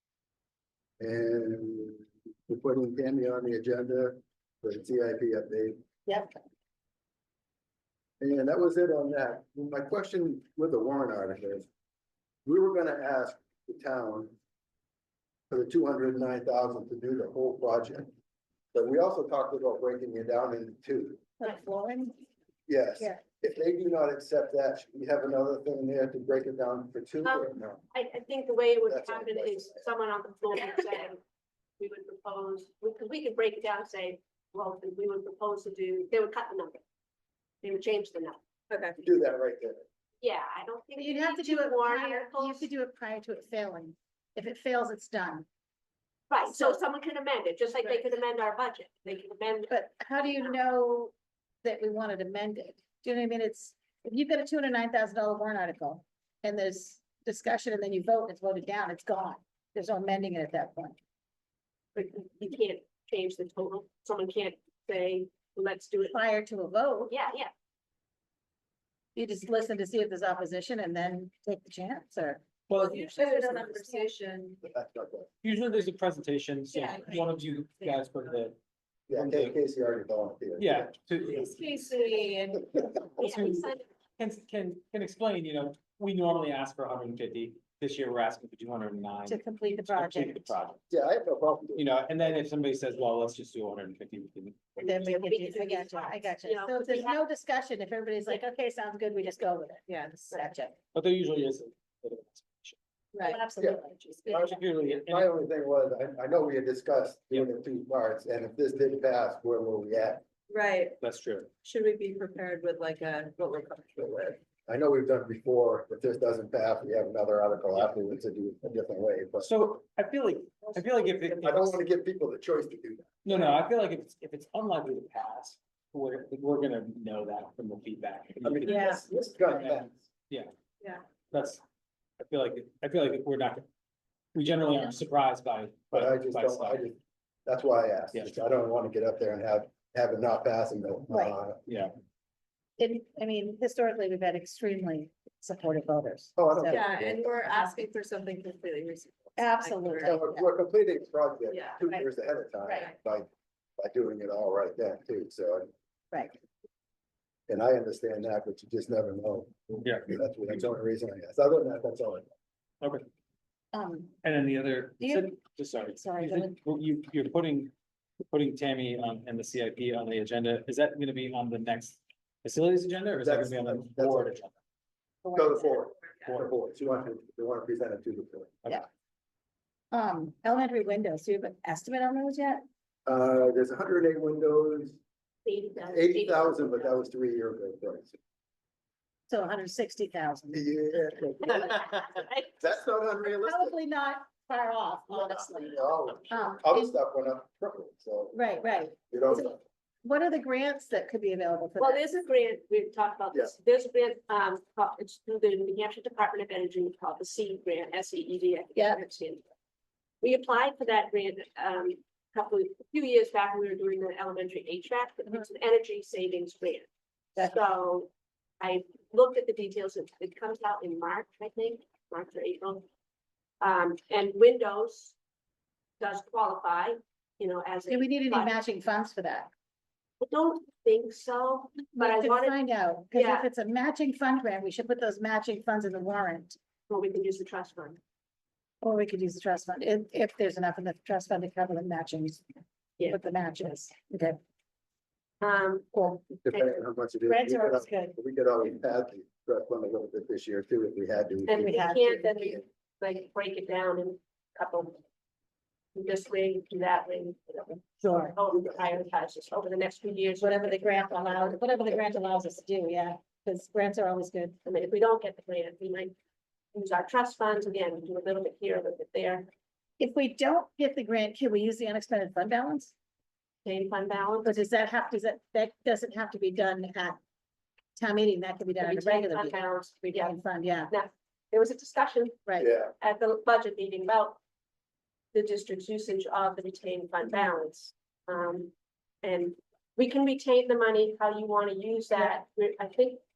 And we're putting Tammy on the agenda for the CIP update. Yep. And that was it on that. My question with the warrant article is, we were gonna ask the town for the two hundred and nine thousand to do the whole project, but we also talked about breaking it down into two. Like Lauren, Yes. Yeah. If they do not accept that, should we have another thing there to break it down for two or no? I, I think the way it would That's all happen right. is someone on the floor would say, we would propose, because we could break it down and say, well, we would propose to do, they would cut the number. They would change the number. Okay. Do that right there. Yeah, I don't think. but you'd have to do it prior, you have to do it prior to it failing. If it fails, it's done. Right, so so- someone can amend it, just like they Right. could amend our budget. They can amend, But how do you know that we want it amended? Do you know what I mean? It's, if you've got a two hundred nine thousand dollar warrant article and there's discussion and then you vote and it's voted down, it's gone. There's no amending it at that point. but you- you can't change the total. Someone can't say, let's do it. Prior to a vote, Yeah, yeah, you just listen to see if there's opposition and then take the chance or. Well, Usually there's a Yeah. conversation. But that's not good. usually there's a presentation, so Yeah, I one of you think- guys go to the, Yeah, Kate Casey already volunteered. yeah, to, Please, Casey, and yeah. So- we signed it. can, can, can explain, you know, we normally ask for hundred and fifty, this year we're asking for two hundred and nine. To complete the project. Project, Yeah, I have no problem. you doing know, and then if somebody says, well, let's just do hundred and fifty, we can. Then we Yeah, can we do, can do I these gotcha, I ones, gotcha. you know, So if we there's have- no discussion, if everybody's like, okay, sounds good, we just go with it. Yeah. That's it. But there usually is. a bit of an explanation. Well, Absolutely. But Particularly, it. My only thing was, I, I know we had discussed doing the two parts, and if this did pass, where were we at? right, that's true. should we be prepared with like a, what we're comfortable with? I know we've done before, if this doesn't pass, we have another article afterwards to do it a different way, but So I feel like, I feel like if it, I don't wanna give people the choice to do that. no, no, I feel like if it's, if it's unlikely to pass, we're, we're gonna know that from the feedback. I mean, Yeah. this, this gun Yeah. pass. That's, I feel like, I feel like we're not, we generally aren't surprised by. But by- I just by don't, stuff. I just, that's why I asked, Yeah. I don't wanna get up there and have, have it not pass and go, Right. uh, Yeah, And, I mean, historically, we've had extremely supportive voters. Oh, I don't So- care. Yeah, and we're asking for something completely reasonable. Absolutely. and we're, we're completing the project Yeah. two Right. years ahead of time Right. by, by doing it all right then too, so. Right. And I understand that, but you just never know. yeah. That's what- that's the only reason I asked. Other than that, that's all. I- Okay, Um, and then the other, Do you- so- just sorry. Sorry, You go said You, you're putting, putting Tammy on, and the CIP on the agenda. Is that gonna be on the next facilities agenda or is that gonna be on That's- the that's- board agenda? Go forward, Yeah. forward, forward. You want to, you want to present it to the board. um, elementary windows, do you have an estimate on those yet? Uh, there's hundred and eight windows, 80,000, eighty thousand, but that was three year ago. price. So hundred sixty thousand. Yeah, that's not unrealistic. Probably not far off, No, honestly. no. Um, Other and- stuff went up triple, so right, right. you don't. So- What are the grants that could be available for Well, that? there's a grant, we've talked about this, there's a grant, um, called- it's through the New Hampshire Department of Energy called the C grant, S E E D. I think Yeah. it stands for. We applied for that grant, um, a couple, a few years back, we were doing the elementary HVAC, but it's an Uh-huh. energy savings grant. Gotcha. So I looked at the details, it it comes out in March, I think, March or April. Um, and Windows does qualify, you know, as. a- Do we need any but- matching funds for that? I don't think so, but I We should wanted- Find out, because if Yeah. it's a matching fund grant, we should put those matching funds in the warrant. but we can use the trust fund. Or we could use the trust fund, if, if there's enough in the trust fund to cover the matchings. Yeah. With the matches, okay, Um, cool. Depending on how much it is. Reds We are could always al- good. We could always add the rec fund a little bit this year too, if we had to. and we we have can't, to. then we like break it down in a couple. This way, do that way, whatever. Sure. Oh, prioritize this over the next few years, Whatever the grant allows, whatever the grant allows us to do, yeah, because grants are always good. I mean, if we don't get the grant, we might use our trust funds again, we do a little bit here, a little bit there, If we don't get the grant, can we use the unexpended fund balance? paying fund balance. But does that have, does that, that doesn't have to be done at town meeting, that can be done We at a take regular fund meeting. balance, we get- Revolving Fund, yeah, There was a discussion right, Yeah, at the budget meeting about the district's usage of the retained fund balance. Um, and we can retain the money how you want to use that. We- I think